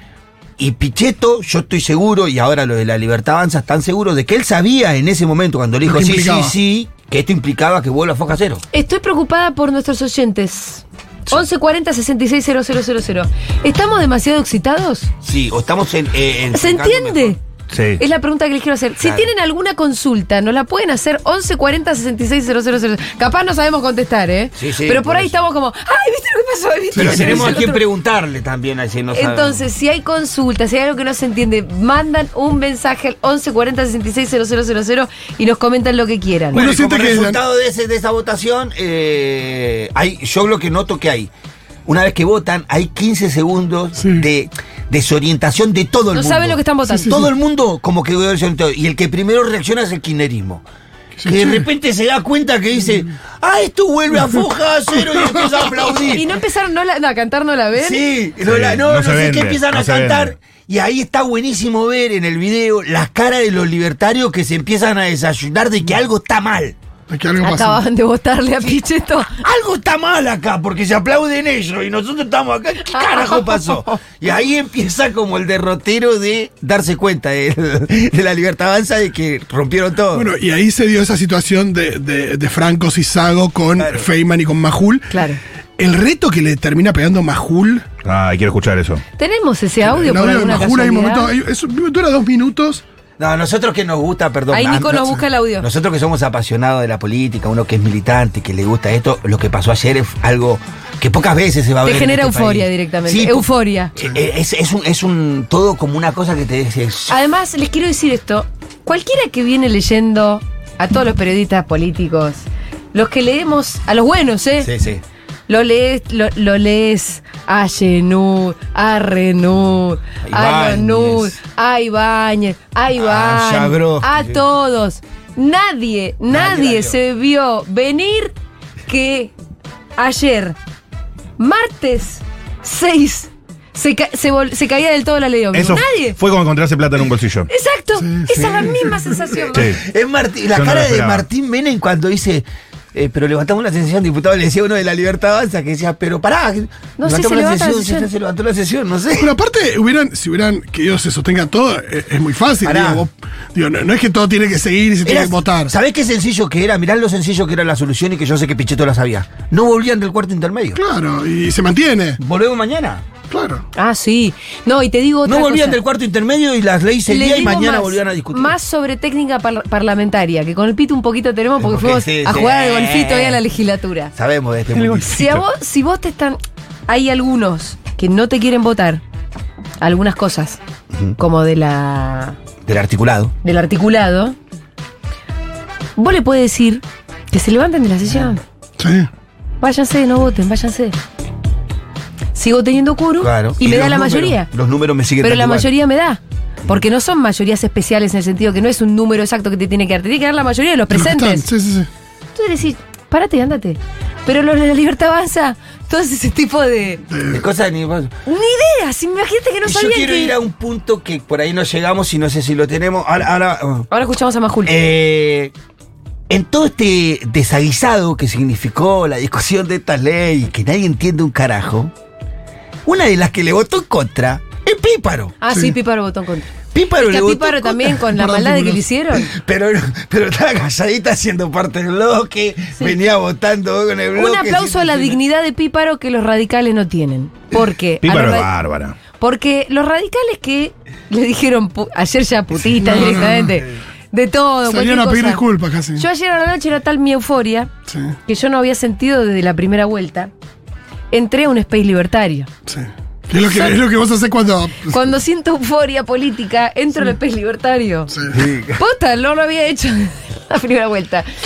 Y Pichetto, yo estoy seguro, y ahora los de la Libertad Avanza están seguros de que él sabía en ese momento, cuando le Lo dijo que sí, sí, implicaba. sí, que esto implicaba que vuelva a Foca Cero. Estoy preocupada por nuestros oyentes. 1140-660000. ¿Estamos demasiado excitados? Sí, o estamos en. eh, en- ¿Se entiende? Sí. Es la pregunta que les quiero hacer. Si Claro. tienen alguna consulta, nos la pueden hacer 1140-660000. Capaz no sabemos contestar, ¿eh? Sí, sí, Pero por, por ahí eso. estamos como, ¡ay, viste lo que pasó! ¿Viste lo Pero que tenemos pasó? a quien Otro- preguntarle también, así no sabemos. Entonces, si hay consultas, si hay algo que no se entiende, mandan un mensaje al 1140-660000 y nos comentan lo que quieran. Bueno, Bueno, uno y como siente que- resultado de, ese- de esa votación, eh, hay, yo lo que noto que hay, una vez que votan, hay 15 segundos Sí. de desorientación de todo el No mundo. saben lo que están votando. Sí, sí, todo sí. el mundo como que quedó desorientado. Y el que primero reacciona es el kirchnerismo. Que de repente se da cuenta que dice, ah, esto vuelve a foja a cero y empieza a aplaudir. Y no empezaron no la- a cantar, no la ven. Sí, no, Sí, la- no, no no se sé vende, qué empiezan no a se cantar. vende. Y ahí está buenísimo ver en el video las caras de los libertarios que se empiezan a desayunar de que algo está mal. Aquí algo pasa. Acababan de votarle a Pichetto. Algo está mal acá, porque se aplauden ellos y nosotros estamos acá. ¿Qué carajo pasó? Y ahí empieza como el derrotero de darse cuenta de, de la libertad avanza de que rompieron todo. Bueno, y ahí se dio esa situación de, de, de Francos y Sago con Feynman y con Majul. Claro. El reto que le termina pegando Majul. Ah, quiero escuchar eso. Tenemos ese audio el por audio de alguna Majul hay un casualidad? momento. hay- es- dura dos minutos. No, nosotros que nos gusta, perdón. Ahí a- Nico nos nos- busca el audio. Nosotros que somos apasionados de la política, uno que es militante, que le gusta esto, lo que pasó ayer es algo que pocas veces se va a Te ver. en genera este euforia país. directamente, Sí, euforia. po- eh, Es, es un, es un todo como una cosa que te dice. Además, les quiero decir esto. Cualquiera que viene leyendo a todos los periodistas políticos, los que leemos, a los buenos, ¿eh? Sí, sí. Lo lees, lo, lo lees a Genud, a Renud, a Ibáñez. Lonud, a Ibáñez, a Iván, Jabrowski. a todos. Nadie, nadie Nadie la se vio venir que ayer, martes 6, se, ca- se, vol- se caía del todo la ley ómnibus. Eso Nadie. fue como encontrarse plata en un bolsillo. Exacto. Esa es la misma sensación. Sí. Es Martín- la Yo no cara lo de esperaba. Martín Menem cuando dice. eh, pero levantamos la sesión, diputado, le decía uno de la libertad avanza que decía, pero pará, No sé, levantamos se levanta la sesión, sesión. se- se levantó la sesión, no sé. Pero aparte, hubieran, si hubieran que ellos se sostenga todo, es, es muy fácil. Pará. Digo, vos- digo, no, no es que todo tiene que seguir y se tiene que votar. ¿Sabés qué sencillo que era? Mirá lo sencillo que era la solución y que yo sé que Pichetto la sabía. No volvían del cuarto intermedio. Claro, y se mantiene. Volvemos mañana. Claro. Ah, sí. No, y te digo otra No volvían cosa. del cuarto intermedio y las leyes Le seguían y digo mañana más, volvían a discutir. Más sobre técnica par- parlamentaria, que con el pito un poquito tenemos porque Porque fuimos sí, a sí. jugar al golfito ahí a la legislatura. Sabemos de este mundo. Si, a vos, si vos te están. Hay algunos que no te quieren votar algunas cosas, como de la Del articulado. del articulado, vos le puedes decir que se levanten de la sesión. Sí. Váyanse, no voten, váyanse. Sigo teniendo curo y, me da los la números- mayoría. Los números me siguen Pero dando la igual. mayoría me da. Porque no son mayorías especiales en el sentido que no es un número exacto que te tiene que dar. Te tiene que dar la mayoría de los De los que están, presentes. Sí, sí, sí. Entonces decís, párate y ándate. Pero lo de la libertad avanza, todo ese tipo de. De cosas ni- Ni idea. Si imagínate que no Y yo sabían quiero que. ir a un punto que por ahí no llegamos y no sé si lo tenemos. Ahora, ahora, oh. Ahora escuchamos a Majul. Eh, en todo este desaguisado que significó la discusión de esta ley, que nadie entiende un carajo, una de las que le votó en contra es Píparo. ah, sí, sí. Píparo votó en contra. Píparo Es que le a votó en Píparo contra. también con la Perdón, maldad que le Píparo. hicieron. Pero, pero estaba calladita siendo parte del bloque, venía votando con el bloque. Un aplauso a la siempre- dignidad de Píparo que los radicales no tienen. Porque. a Píparo los ra- es bárbara. Porque los radicales que le dijeron pu- ayer ya putita No, no, directamente, de todo, Salieron a cualquier pedir cosa. disculpas casi. Yo ayer a la noche era tal mi euforia Sí, que yo no había sentido desde la primera vuelta. Entré a un space libertario. sí. Es lo, que, es lo que vos hacés cuando. Cuando siento euforia política, entro al space libertario. Sí. Posta, no lo había hecho la primera vuelta.